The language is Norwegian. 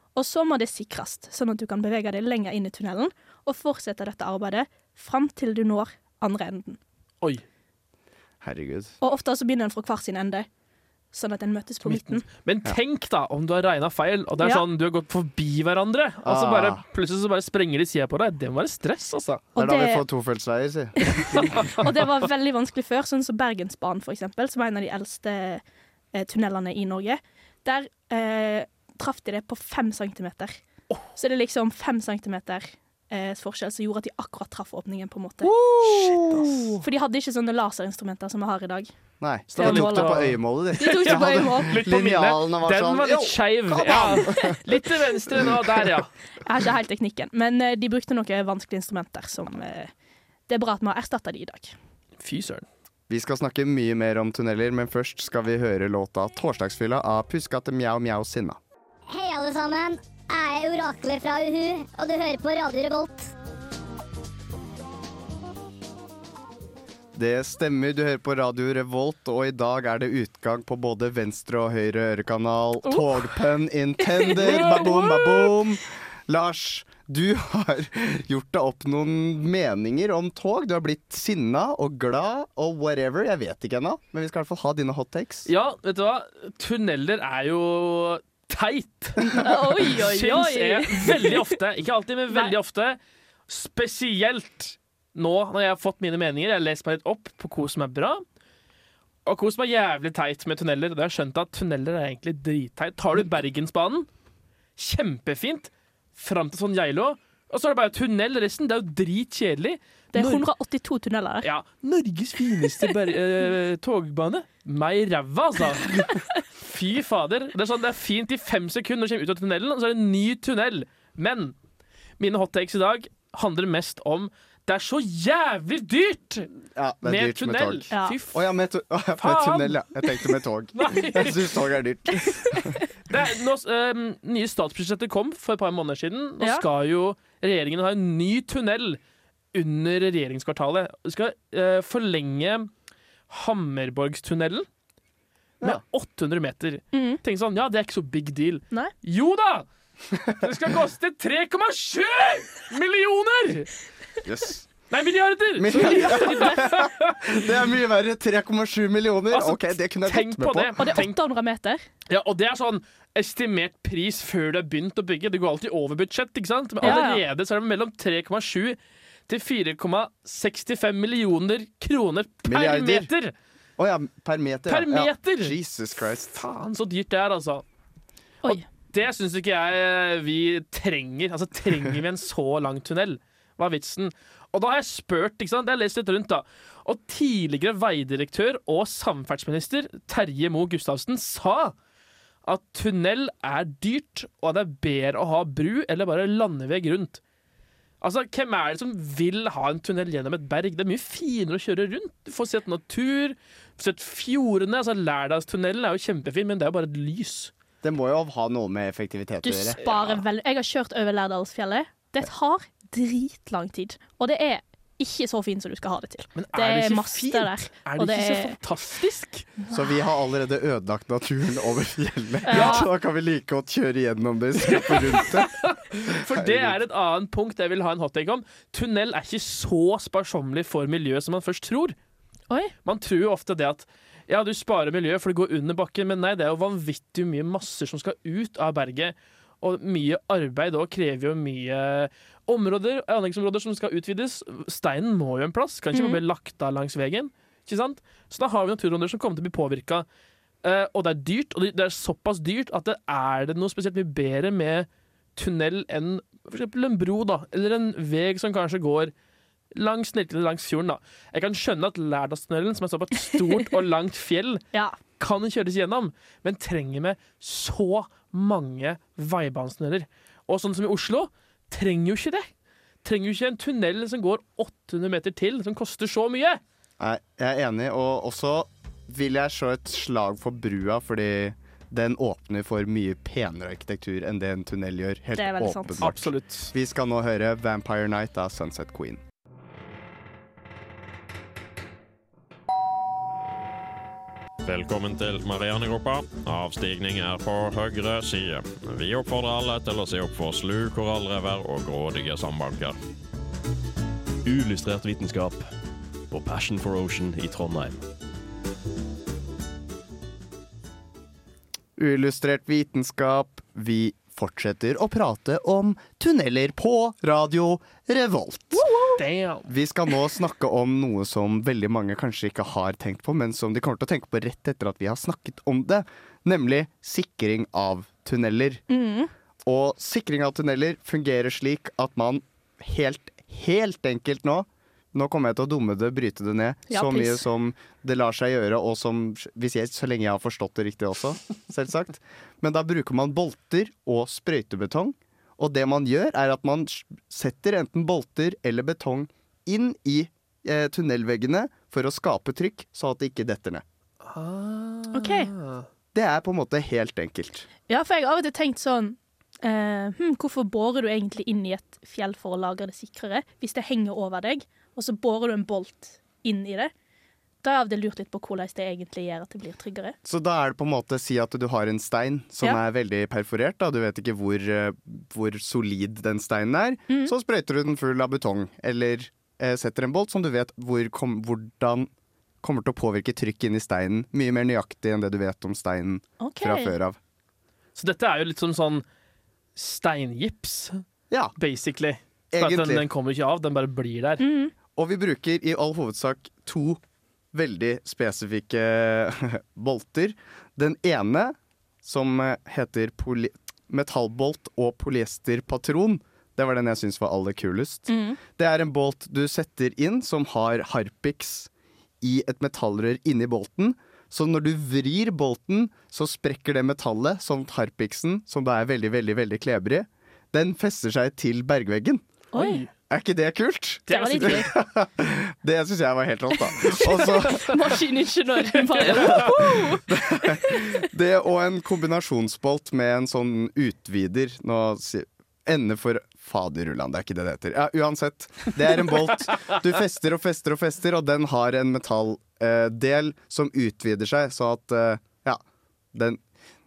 Og så må det sikres, sånn at du kan bevege deg lenger inn i tunnelen og fortsette dette arbeidet fram til du når andre enden. Oi. Herregud. Og ofte så begynner en fra hver sin ende, sånn at den møtes på midten. Men tenk da om du har regna feil, og det er Ja. sånn du har gått forbi hverandre, og så Ah. bare, plutselig så bare sprenger de sida på deg. Det må være stress, altså. Det er da vi får tofeltsveier, si. og det var veldig vanskelig før, sånn som Bergensbanen, for eksempel, som er en av de eldste eh, tunnelene i Norge. Der eh, traff de det på fem centimeter. Så det er liksom fem centimeter eh, forskjell som gjorde at de akkurat traff åpningen, på en måte. Shit, For de hadde ikke sånne laserinstrumenter som vi har i dag. Nei, Så de da tok det på øyemålet, de. De tok det på øyemålet. Minnet. Var Den sånn var litt skeiv. Ja. Litt til venstre nå. Der, ja. Jeg har ikke helt teknikken, men eh, de brukte noen vanskelige instrumenter som eh, Det er bra at vi har erstatta de i dag. Fy søren. Vi skal snakke mye mer om tunneler, men først skal vi høre låta 'Torsdagsfylla' av Puskate Mjau Mjau Sinna. Hei, alle sammen. Jeg er oraklet fra Uhu, og du hører på Radio Revolt. Det stemmer, du hører på Radio Revolt, og i dag er det utgang på både venstre og høyre ørekanal. Togpønn intender, baboom, baboom. Lars, du har gjort deg opp noen meninger om tog. Du har blitt sinna og glad og whatever. Jeg vet ikke ennå, men vi skal i hvert fall ha dine hot takes. Ja, vet du hva? Tunneler er jo teit. Oi, oi, Syns jeg veldig ofte. Ikke alltid, men veldig ofte. Spesielt nå når jeg har fått mine meninger. Jeg har lest meg litt opp på hva som er bra. Og hva som er jævlig teit med tunneler. Og det har jeg skjønt at tunneler er egentlig dritteit. Tar du Bergensbanen, kjempefint, fram til sånn Geilo. Og så er det bare tunnel. Resten det er jo dritkjedelig. Det er 182 tunneler. Ja, Norges fineste ber eh, togbane. Meg i ræva, altså. Fy fader. Det er, sånn, det er fint i fem sekunder når du kommer ut av tunnelen, og så er det en ny tunnel. Men mine hot takes i dag handler mest om det er så jævlig dyrt Ja, det er med dyrt med tunnel. tog. Ja. Fy Å ja, med, tu oh, ja, med tunnel, ja. Jeg tenkte med tog. Jeg syns tog er dyrt. Det er, nå, um, nye statsbudsjettet kom for et par måneder siden. Nå Ja. skal jo regjeringen har en ny tunnel under regjeringskvartalet. De skal eh, forlenge Hammerborgstunnelen med Ja. 800 meter. Mm. Tenk sånn, ja, det er ikke så big deal. Nei. Jo da! Det skal koste 3,7 millioner! Yes. Nei, milliarder! Det er mye verre. 3,7 millioner. Altså, OK, det kunne jeg Tenk gått med på på. det. Og det er 800 meter. ja, og det er sånn estimert pris før du har begynt å bygge. Det går alltid over budsjett, ikke sant? Men allerede så er det mellom 3,7 til 4,65 millioner kroner per Milliarder. meter! Å ja, per meter. Per ja. meter! Ja. Jesus Christ. Faen, så dyrt det er, altså. Oi. Det syns ikke jeg eh, vi trenger. Altså, trenger vi en så lang tunnel? Hva er vitsen? Og da har jeg spurt, ikke sant? Jeg har lest litt rundt, da. Og tidligere veidirektør og samferdselsminister Terje Moe Gustavsen sa at tunnel er dyrt, og det er bedre å ha bru eller bare landeveg rundt. Altså, Hvem er det som vil ha en tunnel gjennom et berg? Det er mye finere å kjøre rundt. Du får sett natur, får sett fjordene. altså Lærdalstunnelen er jo kjempefin, men det er jo bare et lys. Det må jo ha noe med effektivitet Du å gjøre. sparer veldig Jeg har kjørt over Lærdalsfjellet. Det tar dritlang tid. Og det er ikke så fint som du skal ha det til. Men er det er ikke fint? der, Er det det ikke så er- fantastisk? Så vi har allerede ødelagt naturen over fjellet. Ja. Så da kan vi like godt kjøre gjennom det istedenfor rundt det. For det er et annet punkt jeg vil ha en hottake om. Tunnel er ikke så sparsommelig for miljøet som man først tror. Oi. Man tror jo ofte det at ja, du sparer miljøet for det går under bakken, men nei, det er jo vanvittig mye masser som skal ut av berget. Og mye arbeid òg krever jo mye områder, anleggsområder som skal utvides. Steinen må jo en plass, kan ikke mm. bli lagt av langs veien. Ikke sant? Så da har vi naturområder som kommer til å bli påvirka. og det er dyrt, og det er såpass dyrt at det er det noe spesielt mye bedre med tunnel enn eksempel en bro, da, eller en vei som kanskje går langs, ned- langs fjorden. da. Jeg kan skjønne at Lærdalstunnelen, som er såpass stort og langt fjell, Ja. kan kjøres gjennom, men trenger vi så mange veibanetunneler? Og sånn som i Oslo, trenger jo ikke det. Trenger jo ikke en tunnel som går 800 meter til, som koster så mye. Nei, jeg er enig, og også vil jeg slå et slag for brua, fordi den åpner for mye penere arkitektur enn det en tunnel gjør. Helt Det veldig sant. åpenbart. Absolutt. Vi skal nå høre Vampire Night av Sunset Queen. Velkommen til Marianegruppa. Avstigning er på høyre side. Vi oppfordrer alle til å se opp for slu, korallrever og grådige sandbanker. Uillustrert vitenskap på Passion for Ocean i Trondheim. Uillustrert vitenskap. Vi fortsetter å prate om tunneler på Radio Revolt. Damn. Vi skal nå snakke om noe som veldig mange kanskje ikke har tenkt på, men som de kommer til å tenke på rett etter at vi har snakket om det. Nemlig sikring av tunneler. Mm. Og sikring av tunneler fungerer slik at man helt, helt enkelt nå Nå kommer jeg til å dumme det, bryte det ned Ja, så mye som det lar seg gjøre, og som, hvis jeg, så lenge jeg har forstått det riktig også, selvsagt. Men da bruker man bolter og sprøytebetong. Og det man gjør, er at man setter enten bolter eller betong inn i eh, tunnelveggene for å skape trykk, så at det ikke detter ned. OK. Det er på en måte helt enkelt. Ja, for jeg har av og til tenkt sånn eh, hm, Hvorfor borer du egentlig inn i et fjell for å lagre det sikrere, hvis det henger over deg, og så borer du en bolt inn i det? Da og til lurt litt på hvordan det egentlig gjør at det blir tryggere. Så da er det på en måte si at du har en stein som Ja. er veldig perforert. Da. Du vet ikke hvor, eh, hvor solid den steinen er. Mm. Så sprøyter du den full av betong, eller eh, setter en bolt som du vet hvor kom, hvordan kommer til å påvirke trykket inni i steinen. Mye mer nøyaktig enn det du vet om steinen okay. fra før av. Så dette er jo litt som sånn steingips, Ja, basically. For den, den kommer ikke av, den bare blir der. Mm. Og vi bruker i all hovedsak to veldig spesifikke bolter. Den ene, som heter poly metallbolt og polyesterpatron, det var den jeg syns var aller kulest. Mm. Det er en bolt du setter inn som har harpiks i et metallrør inni bolten. Så når du vrir bolten, så sprekker det metallet, som harpiksen, som da er veldig, veldig, veldig klebrig, den fester seg til bergveggen. Oi. Er ikke det kult? Det var litt kult. Det syns jeg var helt rått, da. Maskiningeniøren Bare, det og en kombinasjonsbolt med en sånn utvider. Nå Ende for Faderullan, det er ikke det det heter. Ja, uansett. Det er en bolt du fester og fester og fester, og den har en metalldel som utvider seg, så at eh, Ja, den